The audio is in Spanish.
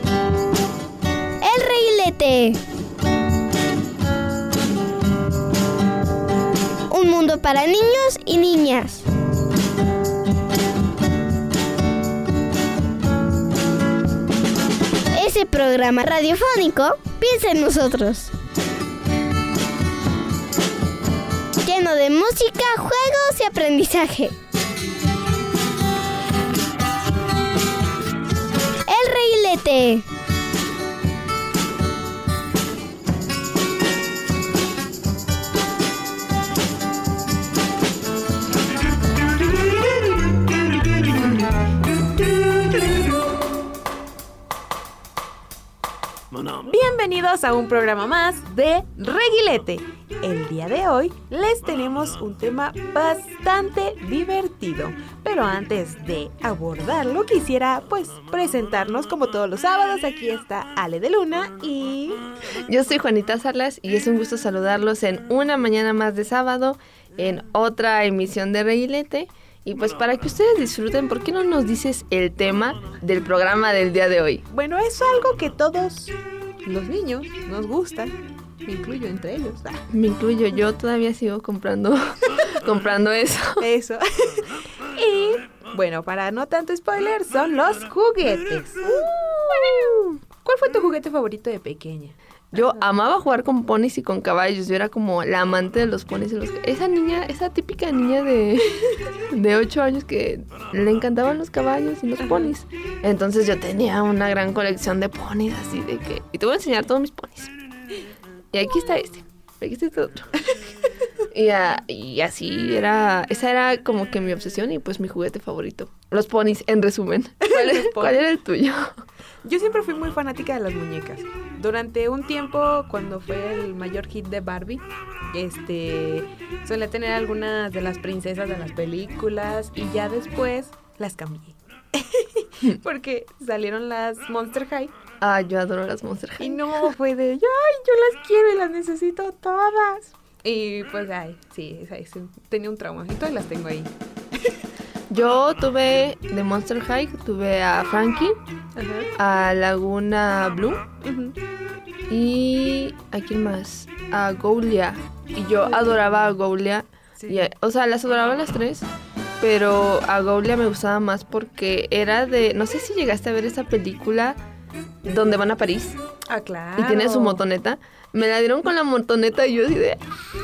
El Reguilete. Un mundo para niños y niñas. Ese programa radiofónico piensa en nosotros. Lleno de música, juegos y aprendizaje. El Reguilete. Bienvenidos a un programa más de Reguilete. El día de hoy les tenemos un tema bastante divertido. Pero antes de abordarlo, quisiera pues presentarnos como todos los sábados. Aquí está Ale de Luna y... Yo soy Juanita Salas y es un gusto saludarlos en una mañana más de sábado, en otra emisión de Reguilete. Y pues para que ustedes disfruten, ¿por qué no nos dices el tema del programa del día de hoy? Bueno, es algo que todos los niños nos gustan. Me incluyo entre ellos. Ah, Me incluyo, yo todavía sigo comprando, comprando eso. Eso. y bueno, para no tanto spoiler, son los juguetes. ¿Cuál fue tu juguete favorito de pequeña? Yo amaba jugar con ponis y con caballos. Yo era como la amante de los ponis. y los- Esa niña, esa típica niña de, de 8 años que le encantaban los caballos y los ponis. Entonces yo tenía una gran colección de ponis así de que... Y te voy a enseñar todos mis ponis. Y aquí está este. Aquí está este otro. Y, y así era... Esa era como que mi obsesión y pues mi juguete favorito. Los ponis, en resumen. ¿Cuál, es- cuál era el tuyo? Yo siempre fui muy fanática de las muñecas. Durante un tiempo, cuando fue el mayor hit de Barbie, este, solía tener algunas de las princesas de las películas y ya después las cambié. Porque salieron las Monster High Ah, yo adoro las Monster y High. no fue de, ay, yo las quiero y las necesito todas. Y pues, ay, sí, ese- tenía un trauma y todas las tengo ahí. Yo tuve de Monster High, tuve a Frankie, Ajá. a Laguna Blue y ¿a quién más? A Goulia. Y yo adoraba a Goulia. Sí. y a- o sea, las adoraba las tres, pero a Goulia me gustaba más porque era de, no sé si llegaste a ver esa película donde van a París Ah, claro. y tiene su motoneta. Me la dieron con la motoneta y yo así de,